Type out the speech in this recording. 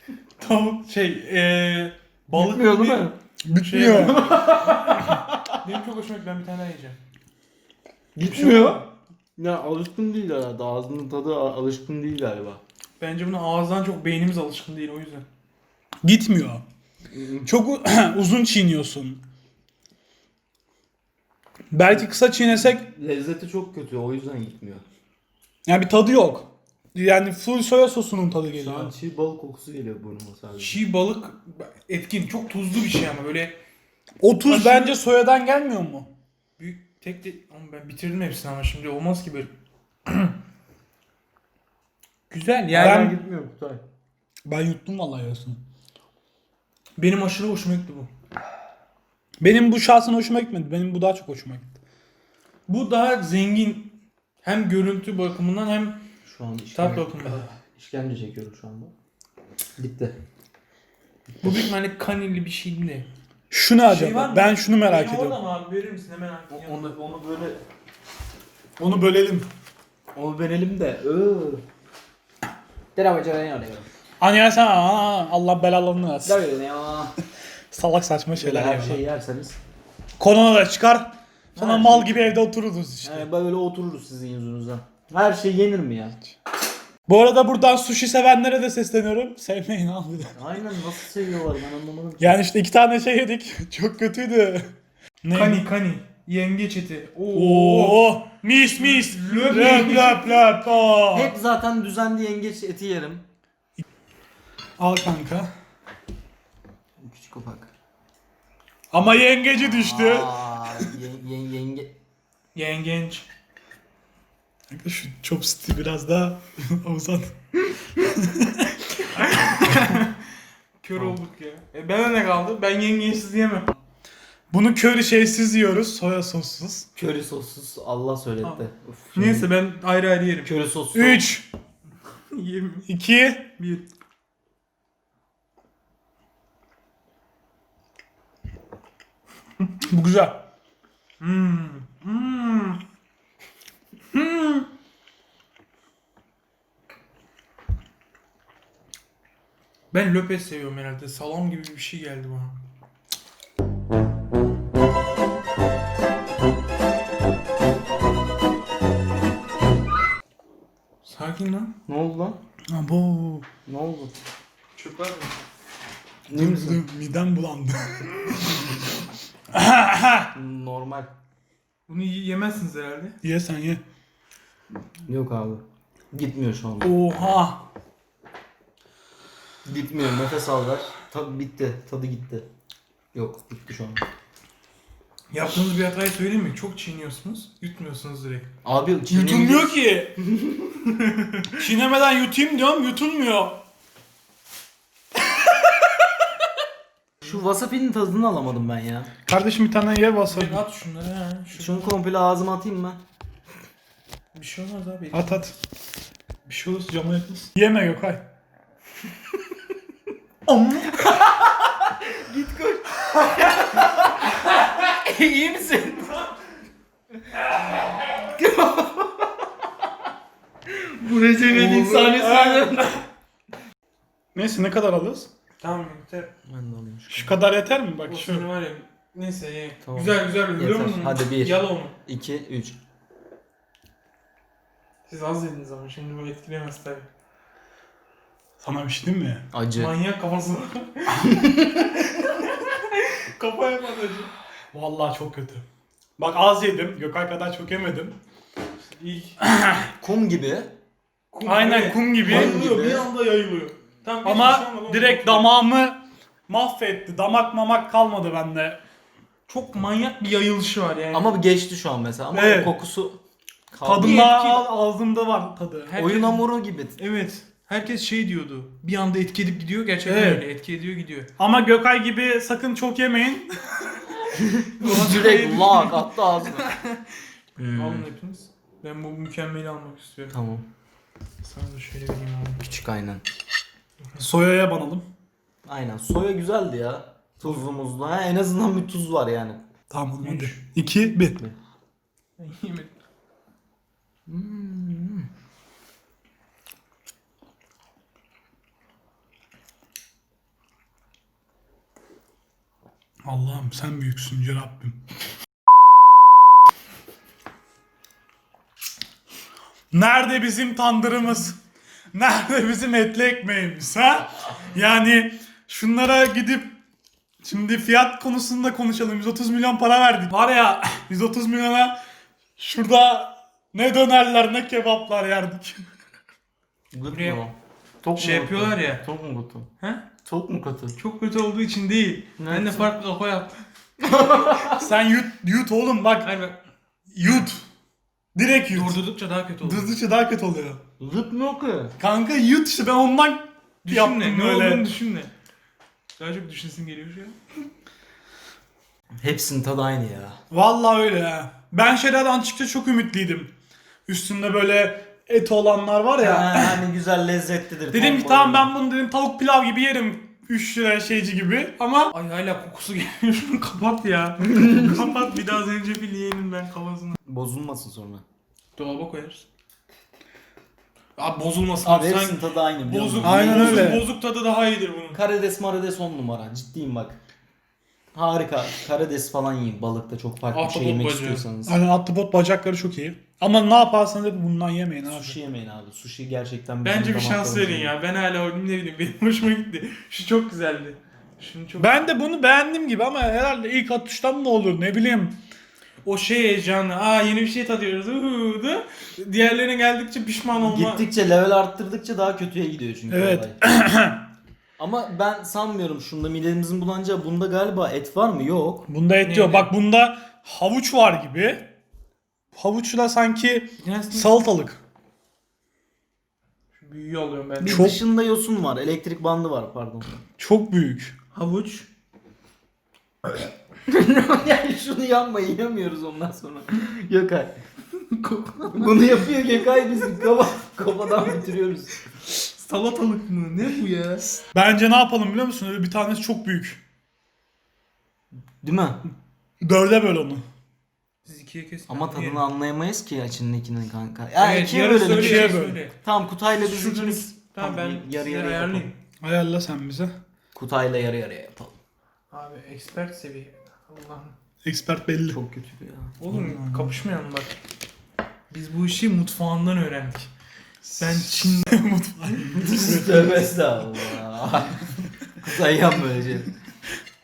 tavuk şey eee balık Bitmiyor gibi- değil mi? Bitmiyor. Şey- Benim çok hoşuma gitti. Ben bir tane daha yiyeceğim. Gitmiyor. Ya alışkın değil herhalde. Ağzının tadı a- alışkın değil galiba. Bence buna ağızdan çok beynimiz alışkın değil o yüzden. Gitmiyor. Çok u- uzun çiğniyorsun. Belki kısa çiğnesek Lezzeti çok kötü o yüzden gitmiyor. Yani bir tadı yok. Yani full soya sosunun tadı Şu an geliyor. çiğ balık kokusu geliyor burnuma sadece. Çiğ balık etkin. Çok tuzlu bir şey ama böyle O tuz bence soyadan gelmiyor mu? büyük tek de Ama ben bitirdim hepsini ama şimdi olmaz ki böyle. Güzel yani Ben- gitmiyor Kutay. Ben yuttum vallahi yarısını. benim aşırı hoşuma gitti bu. Benim bu şahsın hoşuma gitmedi. Benim bu daha çok hoşuma gitti. Bu daha zengin hem görüntü bakımından hem Şu an tat işkence, bakımından. işkence çekiyorum şu anda. Bitti. Bu büyük ihtimalle kanilli bir şey değil. Şu ne acaba? Şey var mı? ben şunu merak Benim ediyorum. orada mı abi verir misin hemen abi? Onu, onu böyle Onu bölelim. onu verelim de. Iıı. Hani ya sen aa, Allah belalarını versin. Böyle ya. Salak saçma Şöyle şeyler her ya. şeyi yerseniz. Korona da çıkar. Sonra Her mal şey- gibi evde otururuz işte. Yani böyle otururuz sizin yüzünüzden. Her şey yenir mi ya? Bu arada buradan sushi sevenlere de sesleniyorum. Sevmeyin abi de. Aynen nasıl seviyorlar ben anlamadım. ki. Yani işte iki tane şey yedik. Çok kötüydü. Ne? Kani kani. Yengeç eti. Oo. Oo, mis mis. Löp Löp löp löp. Oo. Hep zaten düzenli yengeç eti yerim. Al kanka. Küçük ufak. Ama yengeci düştü. Aa, ye- ye- yenge... Yengeç. Kanka Şu chopstick'i biraz daha uzat. Kör olduk ya. E bana ne kaldı? Ben yengeçsiz yemem. Bunu köri şeysiz yiyoruz. Soya sossuz. Köri sossuz Allah söyletti. Neyse ben ayrı ayrı yerim. Köri sossuz. 3, Yerim. 2, Bir. Bu güzel. Hmm. Hmm. Hmm. Ben löpet seviyorum herhalde. Salam gibi bir şey geldi bana. Sakin lan. Ne oldu lan? Abo. Ne oldu? Çöp var mı? Ne misin? Midem bulandı. Normal. Bunu y- yemezsiniz herhalde. ye sen ye. Yok abi. Gitmiyor şu anda. Oha. Gitmiyor. Nefes al ver. Tadı bitti. Tadı gitti. Yok bitti şu an. Yaptığınız bir hatayı söyleyeyim mi? Çok çiğniyorsunuz, yutmuyorsunuz direkt. Abi Yutulmuyor ki. Çiğnemeden yutayım diyorum yutulmuyor. Şu wasabi'nin tadını alamadım ben ya. Kardeşim bir tane ye wasabi. at şunları ha. Şu... Şunu komple ağzıma atayım mı? Bir şey olmaz abi. At at. Bir şey olursa cama yakınsın. Yeme Gökay. İyi misin? Bu Recep İvedik sahnesi. Neyse ne kadar alırız? Tamam yeter. Ben de alayım şu. Şu kadar yeter mi? Bak O şu. var ya. Neyse ye. Tamam. Güzel güzel biliyor Yeter. musun? Hadi bir. Yala onu. 2, 3. Siz az yediniz ama şimdi bu etkileyemez tabii. Sana bir şey diyeyim mi? Acı. Manyak kafası. Kafa yapmadı acı. Vallahi çok kötü. Bak az yedim. Gökay kadar çok yemedim. İlk. Kum gibi. Kum Aynen gibi. kum gibi. Yayılıyor gibi. bir anda yayılıyor. Tam şey Ama olmadı, direkt olmadı. damağımı mahvetti. Damak mamak kalmadı bende. Çok manyak bir yayılışı var yani. Ama geçti şu an mesela. Ama Evet. kokusu kaldı. Tadında etkili. ağzımda var tadı. Herkes- Oyun hamuru gibi. Evet. Herkes şey diyordu. Bir anda etki edip gidiyor. Gerçekten Evet. öyle. Etki ediyor gidiyor. Ama Gökay gibi sakın çok yemeyin. Direkt lak attı ağzına. Alın hepiniz. Ben bu mükemmeli almak istiyorum. Tamam. Sana da şöyle vereyim abi. Küçük aynen. Soyaya banalım. Aynen. Soya güzeldi ya. Tuzlu muzlu. Ha, en azından bir tuz var yani. Tamam oğlum hadi. Üç. 2, 1. Ben yemedim. Allah'ım sen büyüksün Yüce Rabbim. Nerede bizim tandırımız? Nerede bizim etli ekmeğimiz ha? Yani şunlara gidip şimdi fiyat konusunda konuşalım. 130 milyon para verdik. Var ya 130 milyona şurada ne dönerler ne kebaplar yerdik. Buraya-? Tok Şey mu yapıyorlar kötü? ya. Çok mu kötü? He? Çok mu kötü? Çok kötü olduğu için değil. Ben de farklı kafa yaptım. Sen yut, yut oğlum bak Hayır bak. yut. Direkt yut. Durdurdukça daha kötü oldu. Durdukça daha kötü oluyor. Zıt mı ki? Kanka yut işte ben ondan Düşünme. yaptım Ne böyle. olduğunu düşünme. Daha çok düşünsün geliyor şu an. Hepsinin tadı aynı ya. Vallahi öyle ha. Ben şeylerden açıkça çok ümitliydim. Üstünde böyle et olanlar var ya. Ha, hani güzel lezzetlidir. dedim ki Tam tamam ben bunu dedim tavuk pilav gibi yerim. 3 lira şeyci gibi ama Ay hala kokusu geliyor. Şunu kapat ya. kapat bir daha zencefil yiyelim ben kafasına. Bozulmasın sonra. Dolaba koyarız. Abi bozulmasın. Abi Sen hepsinin tadı aynı biliyor bozuk? Aynen bozuk, öyle. bozuk tadı daha iyidir bunun. Karides marides on numara. Ciddiyim bak. Harika. Karides falan yiyin. Balıkta çok farklı bir şey yemek bacağı. istiyorsanız. hani ahtapot bacakları çok iyi. Ama ne yaparsanız hep bundan yemeyin abi. Sushi yemeyin abi. Sushi gerçekten bizim Bence bir damak şans verin değil. ya. Ben hala o ne bileyim benim hoşuma gitti. Şu çok güzeldi. Şunu çok Ben de bunu beğendim gibi ama herhalde ilk atıştan mı olur ne bileyim. o şey heyecanı. Aa yeni bir şey tadıyoruz. Uhu'du. Diğerlerine geldikçe pişman olma. Gittikçe level arttırdıkça daha kötüye gidiyor çünkü Evet. olay. Ama ben sanmıyorum şunda midemizin bulanacağı bunda galiba et var mı? Yok. Bunda et Neydi? yok. Bak bunda havuç var gibi. Havuçla sanki Nasıl? salatalık. Şu büyüğü alıyorum ben. Bir Çok- dışında yosun var. Elektrik bandı var pardon. Çok büyük. Havuç. yani şunu yanma yiyemiyoruz ondan sonra. Gökay. Bunu yapıyor Gökay biz kafa, kafadan bitiriyoruz. Salatalık mı? Ne bu ya? Bence ne yapalım biliyor musun? Öyle bir tanesi çok büyük. Değil mi? Dörde böl onu. İkiye kesin. Ama tadını anlayamayız ki içindekinin kanka. Ya Evet, ikiye bölelim. söyle, ikiye böl. söyle. Tamam Kutay'la biz Şuradan- ikimiz. Tamam ben yarı size yarı ayarlayayım. yapalım. Ayarla sen bize. Kutayla yarı yarıya yapalım. Abi expert seviye. Allah'ım. Expert belli. Çok kötü ya. Oğlum kapışmayalım bak. Biz bu işi mutfağından öğrendik. Ben Çin'de mutfağı. Tövbe estağfurullah. Kutay yan böyle şey.